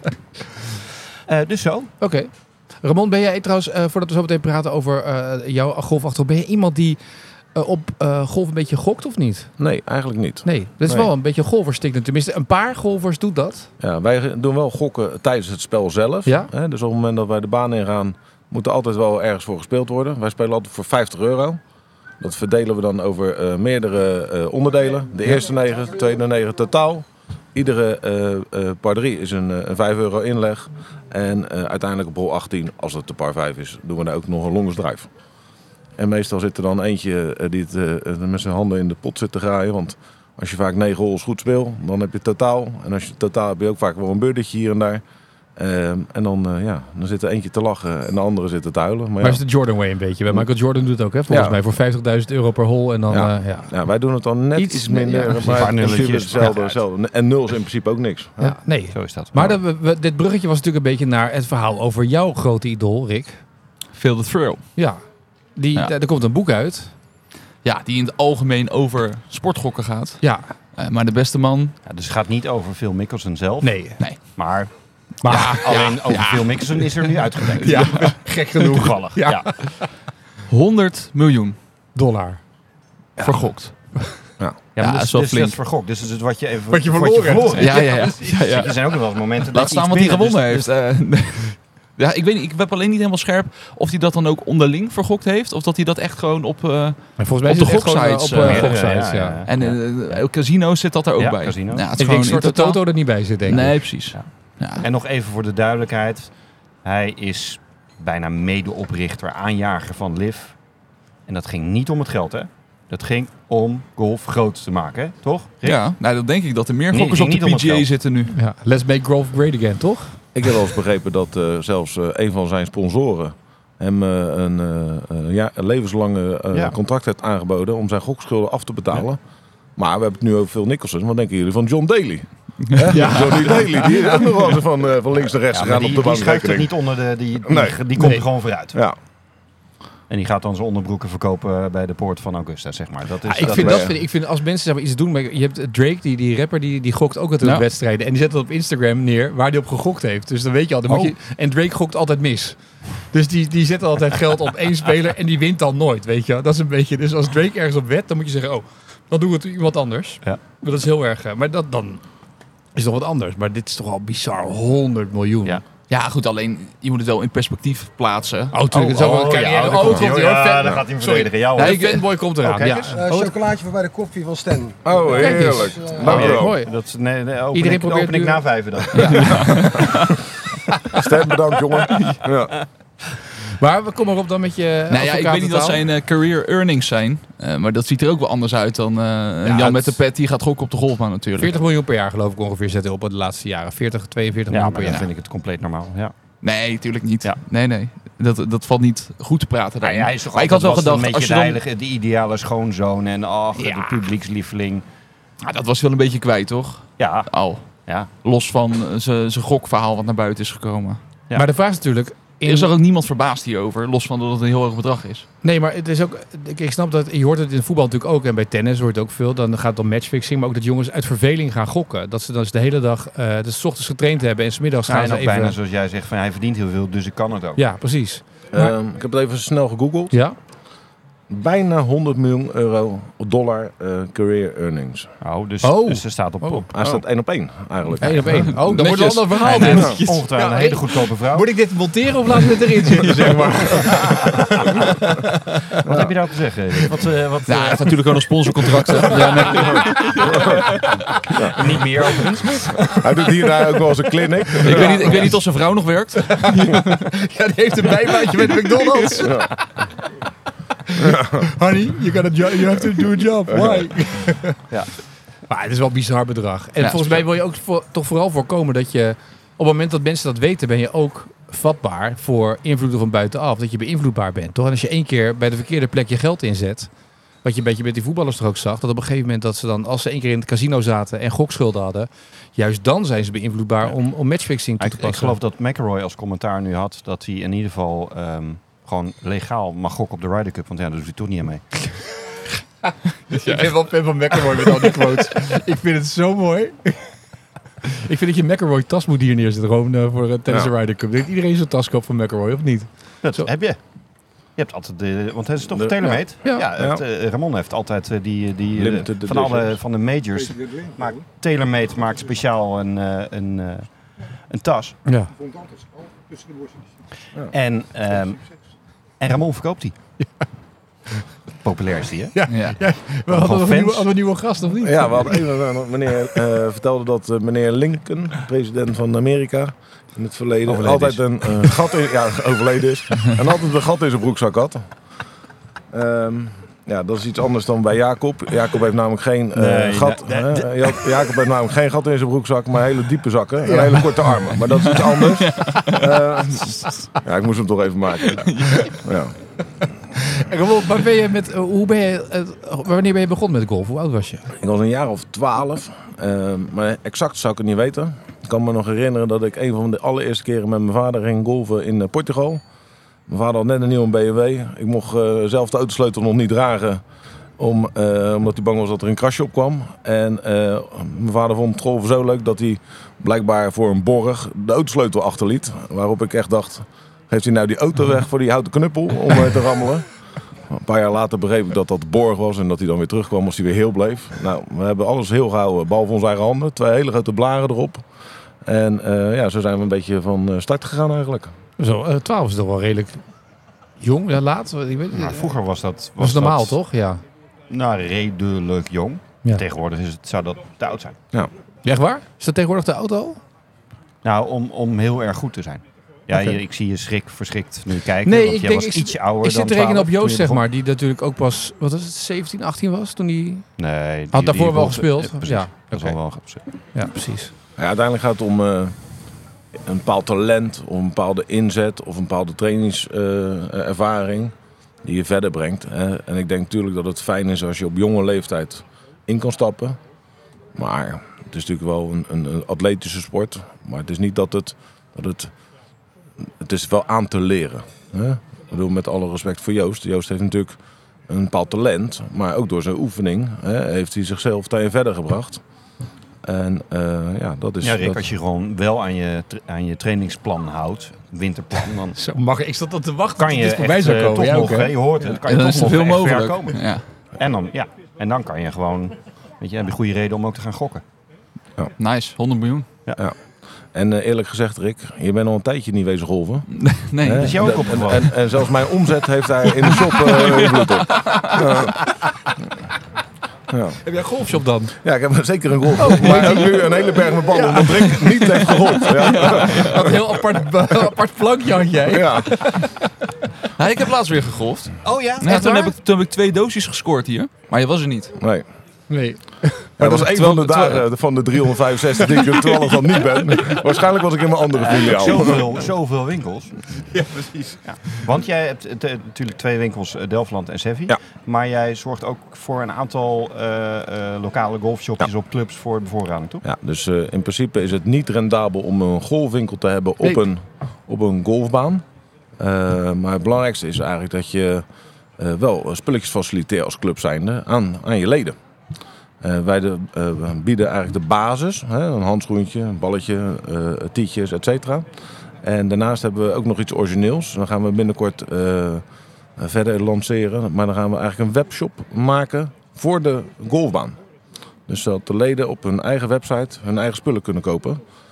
Eh, dus zo. Oké. Ramon, ben jij trouwens, eh, voordat we zo meteen praten over eh, jouw golfachtergrond, ben je iemand die eh, op eh, golf een beetje gokt of niet? Nee, eigenlijk niet. Nee, dat is Nee. wel een beetje golferstik. Tenminste, een paar golfers doet dat. Ja, wij doen wel gokken tijdens het spel zelf. Ja? Hè, dus op het moment dat wij de baan ingaan, moet er altijd wel ergens voor gespeeld worden. Wij spelen altijd voor 50 euro. Dat verdelen we dan over eh, meerdere eh, onderdelen. De eerste negen, de tweede negen totaal. Iedere eh, par 3 is een, een 5 euro inleg. En uiteindelijk op hol 18, als het de par 5 is, doen we daar ook nog een longest drive. En meestal zit er dan eentje die het met zijn handen in de pot zit te graaien. Want als je vaak negen holes goed speelt, dan heb je totaal. En als je totaal heb je ook vaak wel een beurtje hier en daar. Ehm, en dan, eh, ja, dan zit er eentje te lachen en de andere zit te huilen. Maar Maar ja, is de Jordan way een beetje. Bij Michael Jordan doet het ook, hè? Volgens Ja. mij voor 50.000 euro per hol. En dan, Ja. ja. ja. ja, wij doen het dan net Iets minder. ja, maar Een paar in principe nulletjes, hetzelfde, hetzelfde. En nul is in principe ook niks. Ja. Nee. Zo is dat. Maar de- we- we- dit bruggetje was natuurlijk een beetje naar het verhaal over jouw grote idool, Rick. Feel the thrill. Ja. Die, Er komt een boek uit. Ja, die in het algemeen over sportgokken gaat. Ja, Eh, maar de beste man... Ja, dus het gaat niet over Phil Mickelson zelf. nee. Maar Maar alleen over Phil Mickelson is er nu uitgedenkt. ja, gek genoeg. Toevallig. Ja. Ja. 100 miljoen Dollar. vergokt. Ja, Ja, dat dus, is wel dus flink. dat is vergokt. Dus het is wat je even Wat je verloren hebt. Ja, ja, ja. ja, ja. Er zijn ook nog wel eens momenten Laat dat staan wat hij gewonnen dus- heeft. Eh, ja, ik weet niet. Ik heb alleen niet helemaal scherp of hij dat dan ook onderling vergokt heeft. Of dat hij dat echt gewoon op... eh, Maar volgens mij Op is de gewoon, eh, goksites, op goksites, ja, ja. ja, ja. en eh, casino zit dat er ook Ja, bij. casino. Ja, het is Ik denk gewoon soort in de Toto er niet bij zit, denk ik. Nee, precies. Ja. En nog even voor de duidelijkheid. Hij is bijna medeoprichter, aanjager van LIV. En dat ging niet om het geld, hè? Dat ging om golf groot te maken, hè? toch? Rick? Ja, nou, dan denk ik dat er meer gokkers het op de PGA zitten nu. Ja, let's make golf great again, toch? Ik heb wel eens begrepen dat eh, zelfs eh, een van zijn sponsoren hem eh, een, eh, een ja, een levenslange eh, Ja. contract heeft aangeboden om zijn gokschulden af te betalen. Maar we hebben het nu over Phil Nicholson. Wat denken jullie van John Daly? Hè? Johnny Daly, die is ook nog wel eens van, eh, van links naar rechts Ja, gegaan die, op de die schuift er niet onder de... Die, die, Nee. die komt Nee. er gewoon vooruit. Ja, En die gaat dan zijn onderbroeken verkopen bij de poort van Augusta, zeg maar. Dat is, Ja, ik, dat vind dat, vind, ik vind als mensen zeg maar, iets doen... maar Je hebt Drake, die, die rapper, die, die gokt ook altijd Ja. op wedstrijden. En die zet dat op Instagram neer waar hij op gegokt heeft. Dus dan weet je al. Dan moet Oh. je, en Drake gokt altijd mis. Dus die, die zet altijd geld op één speler en die wint dan nooit, weet je. Dat is een beetje... Dus als Drake ergens op wet, dan moet je zeggen... Oh, dan doen we het iemand anders. Ja. Maar dat is heel erg... eh, Maar dat dan is nog wat anders. Maar dit is toch al bizar. 100 miljoen. Ja. Ja, goed, alleen je moet het wel in perspectief plaatsen. Oh, tuurlijk. een carrière. daar Oh, komt hij. Ja, dan gaat hij verdedigen. Ja. Ja, Nee, fanboy komt eraan. Oh, ja. Oh, chocolaatje voor bij de koffie van Stan. Oh, heerlijk. Oh, mooi. Dat, is- nee, nee, open Iedereen ik, probeert open ik nu- na vijven dan. Stem bedankt, jongen. Ja. Maar we komen erop dan met je Nou ja, ik weet niet wat zijn eh, career earnings zijn. Eh, maar dat ziet er ook wel anders uit dan eh, een Jan het- met de pet die gaat gokken op de golfbaan natuurlijk. 40 miljoen per jaar geloof ik ongeveer zetten op de laatste jaren. 40, 42 Ja, miljoen maar per dan jaar. vind ik het compleet normaal. Ja. Nee, natuurlijk niet. Ja. Nee, nee. Dat, dat valt niet goed te praten Nou daarin. ja, hij is toch maar ik had wel gedacht, een als je de, heilige, de ideale schoonzoon en ach, Ja. de publiekslieveling. Ah, dat was wel een beetje kwijt, toch? Ja, Al. ja. Los van zijn zijn gokverhaal wat naar buiten is gekomen. Ja. Maar de vraag is natuurlijk... in- Er is er ook niemand verbaasd hierover, los van dat het een heel hoog bedrag is. Nee, maar het is ook... Ik, snap dat... Je hoort het in voetbal natuurlijk ook. En bij tennis hoort het ook veel. Dan gaat het om matchfixing. Maar ook dat jongens uit verveling gaan gokken. Dat ze dan dus de hele dag... 's ochtends getraind hebben. En 's middags Ja, gaan en ze ook even... bijna zoals jij zegt, van, hij verdient heel veel, dus ik kan het ook. Ja, precies. Ehm, ik heb het even snel gegoogeld. Ja? Bijna 100 miljoen euro dollar eh, career earnings. Oh, dus, Oh. dus er staat op, Oh. op Hij staat één op één eigenlijk. Eén op één. Oh, dan wordt het een ander verhaal. Ongetwijfeld Ja, een hele goedkope vrouw. Moet ik dit monteren of laten we het erin zitten, zeg maar? Wat heb je daar te zeggen? Wat, eh, wat, Nou, hij eh, heeft natuurlijk ook nog sponsorcontracten. ja, nee. niet meer overigens. Hij doet hierna ook wel eens een clinic. ik, weet niet, ik weet niet of zijn vrouw nog werkt. Ja, die heeft een bijbaantje met McDonald's. Honey, you, got a job, you have to do a job. Why? Ja. Maar het is wel een bizar bedrag. En Ja, volgens mij wil je ook voor- toch vooral voorkomen dat je... Op het moment dat mensen dat weten, ben je ook vatbaar voor invloeden van buitenaf. Dat je beïnvloedbaar bent, toch? En als je één keer bij de verkeerde plek je geld inzet... Wat je een beetje met die voetballers toch ook zag. Dat op een gegeven moment dat ze dan, als ze één keer in het casino zaten en gokschulden hadden... Juist dan zijn ze beïnvloedbaar Ja. om, om matchfixing toe Ik, te ik passen. geloof dat McElroy als commentaar nu had dat hij in ieder geval ehm, gewoon legaal mag gokken op de Ryder Cup. Want ja, daar doet hij toch niet aan mee. Ik ben wel fan van McElroy met al die quotes. ik vind het zo mooi. ik vind dat je McElroy tas moet hier neerzetten. Gewoon eh, voor uh, tijdens Ja. de Ryder Cup. Iedereen zo'n tas koopt van McElroy, of niet? Dat Zo. heb je. Je hebt altijd de, want het is toch De- TaylorMade? Ja. Ja, het, eh, Ramon heeft altijd die, die van alle van de majors. Maar TaylorMade maakt speciaal een, eh, een, eh, een tas. Ja. En, ehm, en Ramon verkoopt die. Populair is die, hè? Ja. Ja. We hadden, een nieuwe, hadden een nieuwe gast, of niet? Ja, we hadden even, meneer eh, vertelde dat eh, meneer Lincoln, president van Amerika, in het verleden Overleden altijd is. een eh, gat in, ja, overleden is. en altijd een gat in zijn broekzak had. Ehm, ja, dat is iets anders dan bij Jacob. Jacob heeft namelijk geen eh, Nee, gat. nee, nee. Jacob heeft namelijk geen gat in zijn broekzak, maar hele diepe zakken en hele korte armen. Maar dat is iets anders. Eh, ja, ik moest hem toch even maken. Ja. En gewoon, waar ben je met, eh, hoe ben je, wanneer ben je begonnen met golf? Hoe oud was je? Ik was een jaar of twaalf, ehm, maar exact zou ik het niet weten. Ik kan me nog herinneren dat ik een van de allereerste keren met mijn vader ging golven in Portugal. Mijn vader had net een nieuwe BMW. Ik mocht eh, zelf de autosleutel nog niet dragen, om, eh, omdat hij bang was dat er een krasje op kwam. En eh, mijn vader vond het golven zo leuk dat hij blijkbaar voor een borg de autosleutel achterliet. Waarop ik echt dacht, geeft hij nou die auto weg voor die houten knuppel om te rammelen? Een paar jaar later begreep ik dat dat borg was en dat hij dan weer terugkwam als hij weer heel bleef. Nou, we hebben alles heel gehouden, behalve onze eigen handen. Twee hele grote blaren erop. En ja, zo zijn we een beetje van start gegaan eigenlijk. Zo, eh, 12 is toch wel redelijk jong, ja, laat. Ik weet, Maar vroeger was dat... was normaal, dat, toch? Ja. Nou, redelijk jong. Ja. Tegenwoordig is het, zou dat te oud zijn. Echt waar? Is dat tegenwoordig de auto? Nou, om, om heel erg goed te zijn. Ja, je- ik zie je schrik verschrikt nu kijken. Nee, want ik jij denk- was ik- ietsje ouder Ik zit te rekenen 12 op Joost, zeg maar, die natuurlijk ook pas, wat is het, 17, 18 was toen hij... Nee. die- Had daarvoor die wel gespeeld? precies. Ja, Dat is wel wel gespeeld. Ja, precies. Ja, uiteindelijk gaat het om eh, een bepaald talent, of een bepaalde inzet, of een bepaalde trainingservaring die je verder brengt. En ik denk natuurlijk dat het fijn is als je op jonge leeftijd in kan stappen. Maar het is natuurlijk wel een, een, een atletische sport. Maar het is niet dat het, dat het... Het is wel aan te leren. Hè. Ik bedoel, met alle respect voor Joost. Joost heeft natuurlijk een bepaald talent. Maar ook door zijn oefening hè, heeft hij zichzelf daarin verder gebracht. En eh, ja, dat is... Ja, Rick, dat- als je gewoon wel aan je, aan je trainingsplan houdt, winterplan, dan Zo, mag ik, ik zat op te wachten kan je dit voorbij zou eh, komen. toch Ja, nog, hè? je hoort het, kan En je dan toch is nog veel mogelijk. komen. Ja. En dan, ja, en dan kan je gewoon, weet je, heb je goede reden om ook te gaan gokken. Nice, 100 miljoen. En eh, eerlijk gezegd, Rick, je bent al een tijdje niet wezen golven. Nee, dat is jou ook En- opgevallen. En, en zelfs mijn omzet heeft daar in de shop eh, invloed op. Ja. Ja. Heb jij een golfshop dan? ja, ik heb zeker een golf. maar ook nu een hele berg met ballen, omdat Rick niet heeft gegolfd. Ja. Een heel apart, apart plankje had jij. Ja. Ja, ik heb laatst weer gegolfd. Oh ja? Ja, toen, heb ik, toen heb ik twee doosjes gescoord hier. Maar je was er niet. Nee. Nee. Maar dat was een van de dagen van de 365 die ik er toevallig dan niet ben. Waarschijnlijk was ik in mijn andere filiaal. Zoveel, zoveel winkels. Ja, precies. Want jij hebt eh, natuurlijk twee winkels, eh, Delftland en Sevi. Ja. Maar jij zorgt ook voor een aantal eh, eh, lokale golfshopjes op clubs voor de bevoorrading, toch? Ja, dus eh, in principe is het niet rendabel om een golfwinkel te hebben op, Nee. een, op een golfbaan. Eh, maar het belangrijkste is eigenlijk dat je eh, wel spulletjes faciliteert als club zijnde aan, aan je leden. Eh, wij de, eh, bieden eigenlijk de basis, hè, een handschoentje, een balletje, eh tietjes, et cetera. En daarnaast hebben we ook nog iets origineels. Dan gaan we binnenkort verder lanceren. Maar dan gaan we eigenlijk een webshop maken voor de golfbaan. Dus dat de leden op hun eigen website hun eigen spullen kunnen kopen.